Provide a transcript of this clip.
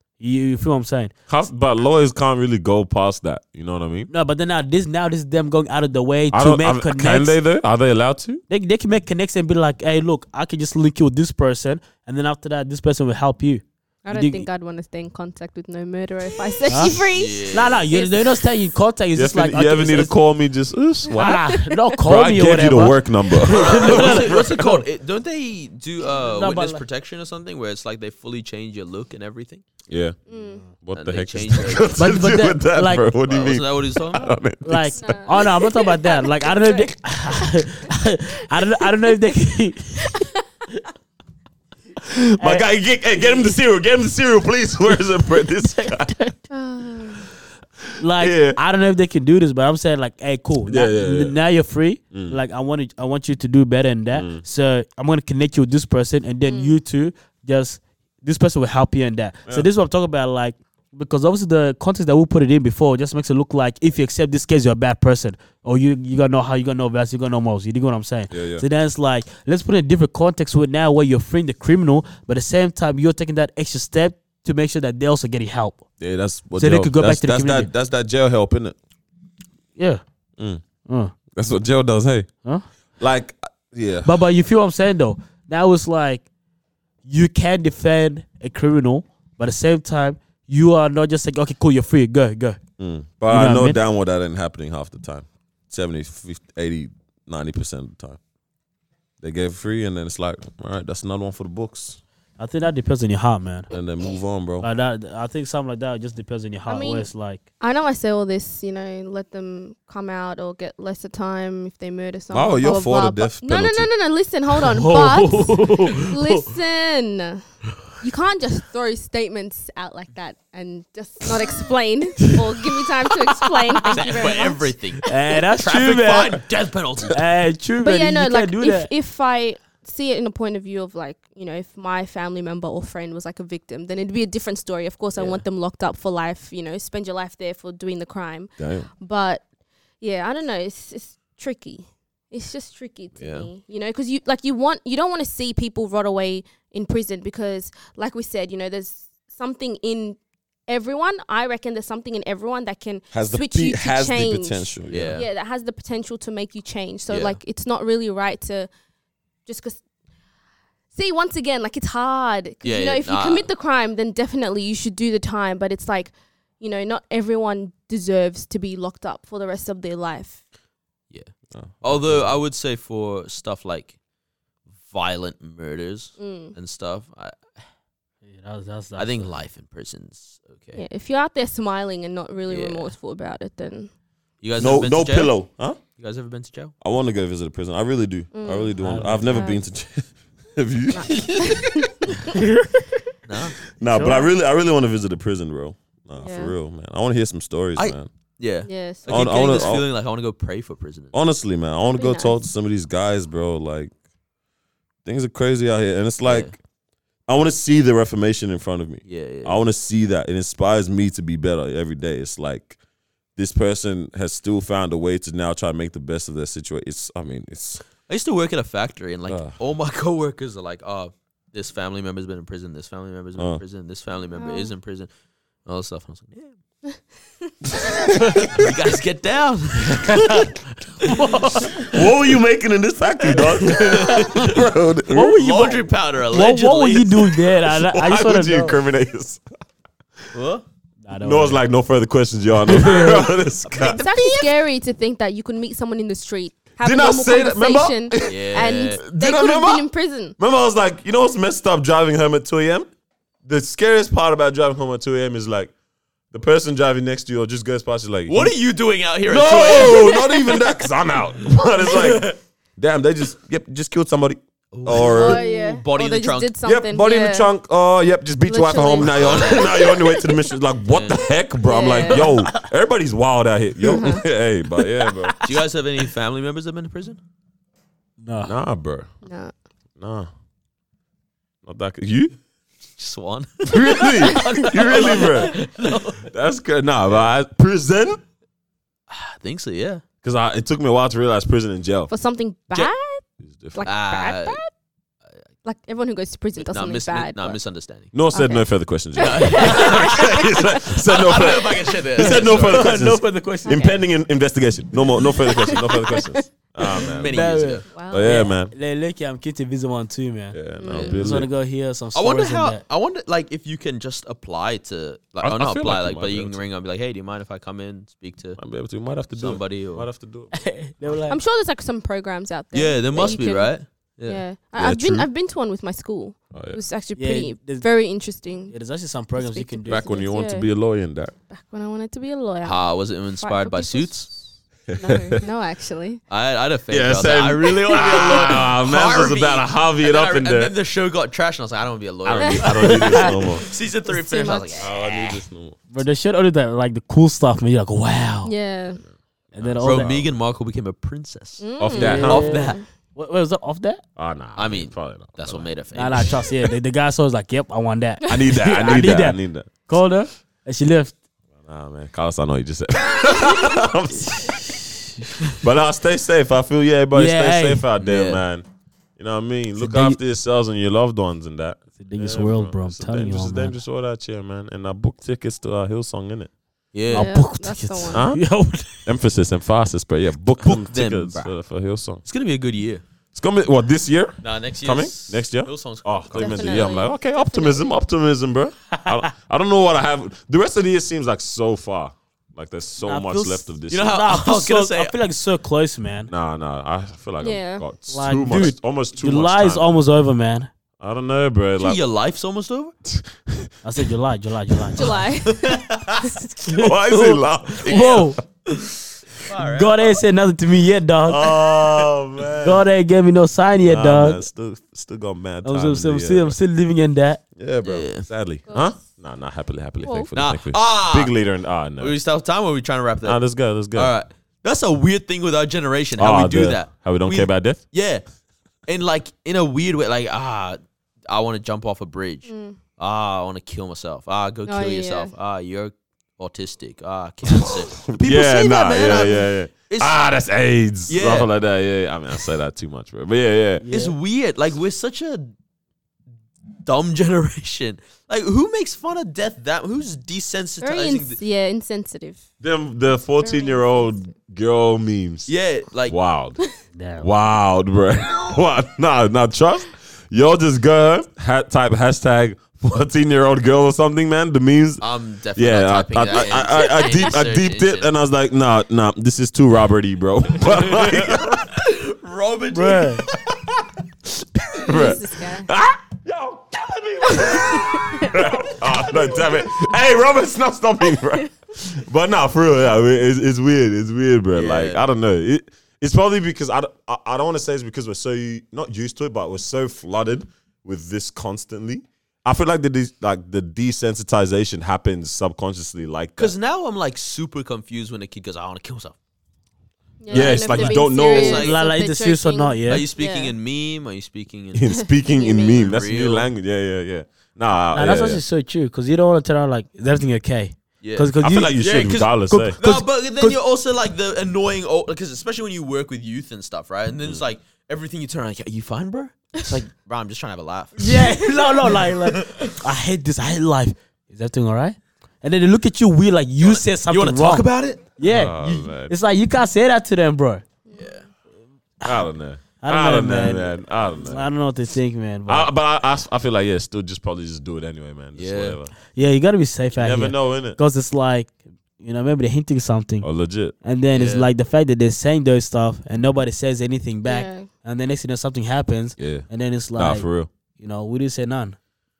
You, you feel what I'm saying? How- but lawyers can't really go past that. You know what I mean? No, but then now this now this is them going out of the way I to don't. make I, connects. can they though? Are they allowed to? they, they can make connects and be like, hey, look, I can just link you with this person, and then after that, this person will help you. I You don't dig- think I'd want to stay in contact with no murderer if I set Huh? you free. Nah, nah, you, they're not staying in contact. It's You just ever, like, you okay, ever it's- need to it's- call me? Just oops, what? Nah, nah, don't Bro, call I me gave or you whatever. the work number. what's, it, what's it called? It, don't they do uh, No, but witness like- protection or something where it's like they fully change your look and everything? yeah. What And the they heck is changed that it. got to But- do but that- with that, like- bro? What do you Wasn't mean? that what he's talking about? Like, oh no, I'm not talking about that. Like, I don't know if they, I don't, I don't know if they. My guy, get, hey, get him the cereal. Get him the cereal, please. Where is it, bro? This guy. Um, like Yeah. I don't know if they can do this, but I'm saying like, hey, cool. Yeah, now, yeah, yeah. Mm. n- now you're free. Like I want to, I want you to do better than that. So I'm gonna connect you with this person, and then you two just this person will help you in that. So this is what I'm talking about, like because obviously the context that we put it in before just makes it look like if you accept this case, you're a bad person, or you you got no how, you got no values, you got no morals. You dig what I'm saying? Yeah, yeah. So then it's like let's put it in a different context where now where you're freeing the criminal, but at the same time you're taking that extra step to make sure that they also getting help. Yeah, that's what So they could go back that's- to the that's community. That, that's that jail help, isn't it? Yeah. Mm. Uh. That's what jail does. Hey, Huh? like, uh, yeah, But but you feel what I'm saying though. Now it's like you can defend a criminal, but at the same time you are not just like okay, cool, you're free, go go. Mm. but You know what I I know mean? down well that ain't happening half the time, 70, 50, 80, 90 percent of the time. They get free, and then it's like, all right, that's another one for the books. I think that depends on your heart, man. and then move on, bro. Like that, I think something like that just depends on your heart. mean- where it's like, I know I say all this, you know, let them come out or get lesser time if they murder someone. Oh, you're blah, blah, for the blah, death but- No, no, no, penalty. no, no. Listen, hold on. But listen, you can't just throw statements out like that and just not explain or give me time to explain. Thank you for very much. everything. hey, Eh, that's true, Traffic man. fine, death penalty. Hey, true, But man. yeah, no, you like can't do if, that. if I see it in a point of view of like, you know, if my family member or friend was like a victim, then it'd be a different story. Of course, I want them locked up for life, you know, spend your life there for doing the crime. Damn. But yeah, I don't know. It's it's tricky. It's just tricky to Yeah. me, you know, because you like you want you don't want to see people rot away in prison because, like we said, you know, there's something in everyone. I reckon there's something in everyone that can Has the switch pe- you to has change the potential. Yeah. Yeah. yeah that has the potential to make you change so Yeah. like it's not really right to just because see once again like it's hard 'Cause, Yeah, you know yeah, if nah. you commit the crime then definitely you should do the time but it's like you know not everyone deserves to be locked up for the rest of their life Yeah. Although I would say for stuff like violent murders Mm. and stuff, I, Yeah, that's, that's, I think life in prison's okay. yeah if you're out there smiling and not really Yeah. remorseful about it then You guys No, ever been no to jail? pillow, huh? You guys ever been to jail? I want to go visit a prison. I really do. I really do. Want Mm. I- I've never I- been to jail. Have you? No. Nah, but I really, I really want to visit a prison, bro. Nah, Yeah. for real, man. I want to hear some stories, I- man. Yeah. yes I Like, I wanna- I getting wanna- this I- feeling like I want to go pray for prisoners. Honestly, man, I want to That'd go be talk to nice. some of these guys, bro. Like, things are crazy out here, and it's like, I want to see the reformation in front of me. Yeah, yeah. I want to see that. It inspires me to be better every day. It's like this person has still found a way to now try to make the best of their situation. It's, I mean, it's I used to work at a factory, and like Ugh. all my coworkers are like, "Oh, this family member's been in prison. This family member's been Uh. in prison. This family member Oh. is in prison." and all this stuff. And I was like, "Yeah, you guys get down." what were you making in this factory, dog? bro, What were you? Laundry powder, What, allegedly. what were you doing there? I, I just why want would to you know. incriminate us? What? Nah, don't No, it's worry. like no further questions, y'all. No, bro, this guy. it's actually scary to think that you could meet someone in the street have Didn't a I normal say that, remember? conversation Yeah. and they Did I could have remember? been in prison Remember, I was like, you know what's messed up driving home at 2 a.m.? The scariest part about driving home at 2 a.m. is like the person driving next to you or just goes past you, like, What are you doing out here? at 2 a.m.? No, not even that, because I'm out. But it's like, damn, they just, yep, just killed somebody. oh Or, yeah Body or in the they just trunk. did yep, something body in yeah. the trunk. Oh, yep, just beat your wife at Literally. home. Now you're, on, now you're on your way to the mission. It's Like, what the heck, bro? I'm like, Yeah. Mm-hmm. yo, everybody's wild out here. Yo, hey, but yeah, bro. Do you guys have any family members that have been in prison? Nah. Nah, bro. No. Nah. Not that good. You? Just one. Really? you really, bro? That's good. Nah, but I, prison? I think so. Yeah. Because it took me a while to realize prison and jail for something bad, is different. like bad, Uh, bad. Like everyone who goes to prison does Nah, something mis- bad. nah, but- misunderstanding. no, said no Okay. further questions. Yeah. He said- said no further. I can share that. He said no further questions. no further questions. Impending in- investigation. No more. No further questions. No further questions. Ah man. Many Nah, years man. ago. wow. But Oh, yeah, man. Le- Lucky, I'm keen to visit one too, man. Yeah, no, Mm. be Just want lit. to go hear some I stories. wonder and how. that. I wonder, like, if you can just apply to, like, I- or I not feel apply, like you like, might but be you able can to. ring up, and be like, hey, do you mind if I come in, speak to Might be able to. Might have to do somebody It. Might or? have to do it. they were like, I'm sure there's like some programs out there. Yeah, there that must you be, can- right? Yeah, I, Yeah, have true. been I've been to one with my school. Oh, It yeah. was actually Yeah, pretty there's- very interesting. yeah, there's actually some programs you Speak to can do. Back when you want to Yeah. be a lawyer and that. Back when I wanted to be a lawyer. Ah, was it Fight inspired for by people's- suits? no, no, actually. I, I had a fake. Yeah, I, was like, same. I really want to be a lawyer. Ah, man, was about to Harvey it And, up I, in and there. then the show got trash, and I was like, I don't want to be a I don't, lawyer. need, I don't need this no more. Season three It's too finished. I was much. like, Oh, I need this no more. But they showed only that like the cool stuff, man. You're like, Oh. wow. Yeah. And then all bro, that. Meghan Markle became a princess. Off that, Yeah. huh? Off that, What, what was that off that? Oh, nah. I mean, probably not. that's what made her famous. Nah, nah, trust. Yeah, the, the guy saw was like, yep, I want that. I need that. I need, that. I need that. Called her and she left. Nah, man. Carlos, I know what you just said. I'm sorry. but nah, stay safe. I feel you, everybody. Yeah, stay hey. safe out there, Yeah. man. You know what I mean? Look big- after yourselves and your loved ones and that. It's the biggest world, bro. I'm It's a telling you, dangerous, it's a man. dangerous world out here, man. And I booked tickets to our Hillsong, innit? Yeah, I'll Yeah, book that's tickets. the one. Yo, Emphasis, emphasis, but yeah, book, them them, tickets bruh. for, for Hillsong. it's gonna be a good year. It's coming, what, this year? Nah, next year Coming? Next year? Hillsong's Oh, coming. coming to- yeah. I'm like, okay, optimism, Definitely. optimism, bro. I, don't- I don't know what I have. The rest of the year seems like so far. Like there's so I much feel s- left of this you know year. how- nah, I, I feel was gonna so, say- I feel like it's so close, man. Nah, nah. I feel like Yeah. I've got Like, too much, dude, almost too July much is time. almost over, man. I don't know, bro. Like, Your life's almost over. I said July, July, July. July. why is he laughing? Whoa. God ain't said nothing to me yet, dog. Oh man. God ain't gave me no sign yet, Nah, man, dog. still, still got mad. I'm time still, in I'm the, still, uh, I'm still living in that. Yeah, bro. Yeah. Sadly, Well, huh? Nah, nah. Happily, happily. Well. thankfully, Nah. thankfully. Ah. Big leader and ah, no. Are we still have time or are we trying to wrap that? Nah, let's go. Let's go. All right. That's a weird thing with our generation, how Ah, we do the- that. How we don't care about death? Yeah. And like in a weird way, like, ah, I want to jump off a bridge. Ah, I want to kill myself. Ah, go kill Mm. Oh, yeah, yeah. yourself. Ah, you're autistic. Ah, cancer. People yeah, say nah, that, man. yeah, I- yeah, yeah. It's, Ah, that's AIDS. Yeah. Something like that. Yeah, yeah. I mean, I say that too much, bro. But yeah, yeah. it's weird. Like we're such a dumb generation. Like who makes fun of death that who's Very desensitizing ins- the, yeah, insensitive. Them the fourteen year old girl memes. Yeah, like Wild. Damn. Wild, bro. what? Nah, nah. Trust. Y'all just go home, ha- type hashtag fourteen year old girl or something, man. The memes. Uh, I'm definitely not Yeah, typing I, I, that I, I, I, in- in deep, the I search deeped it, engine. and I was like, nah, nah, this is too Roberty, bro. But like, Robert Bruh. Who's this guy? Yo, killing me. oh, no, damn it. Hey, Robert's not stopping, bro. But nah, for real, yeah, I mean, it's, it's weird. It's weird, bro. Like, I don't know. It, it's probably because I, don't- I, I don't want to say it's because we're so not used to it, but we're so flooded with this constantly. I feel like the des- like the desensitization happens subconsciously, like that. Because now I'm like super confused when a kid goes, I want to kill myself. I don't it's if like they're you being don't know. serious, Like- if Like, like they're either serious or joking. not, yeah. Are you speaking Yeah. in meme? Are you speaking in. in speaking in Mean. meme, that's a new Real. language. Yeah, yeah, yeah. Nah, Nah, yeah, that's Oh, yeah. actually so true because you don't want to turn around like, is everything okay? Yeah. Because I you, feel like you Yeah, should, 'cause- regardless. could- eh? No, Cause- but then cause- you're also like the annoying old, because especially when you work with youth and stuff, right? And then Mm. it's like everything you turn on, like, are you fine, bro? It's like, bro, I'm just trying to have a laugh. yeah, no, no, like, like I hate this. I hate life. Is everything all right? And then they look at you weird, like you, said You something want to wrong. talk about it? yeah, Oh, you- man. it's like you can't say that to them, bro. I don't know. I don't know, man. I don't know. I don't know what they think, man. But I, but I, I, I feel like yeah, still just probably just do it anyway, man. Just Yeah. whatever. You yeah, you gotta be safe out never here know, innit? because it's like you know maybe they're hinting something, Oh, legit. and then it's Yeah. like the fact that they're saying those stuff and nobody says anything back, Yeah. and then next thing you know something happens, Yeah. and then it's nah, like for real. you know we didn't say none.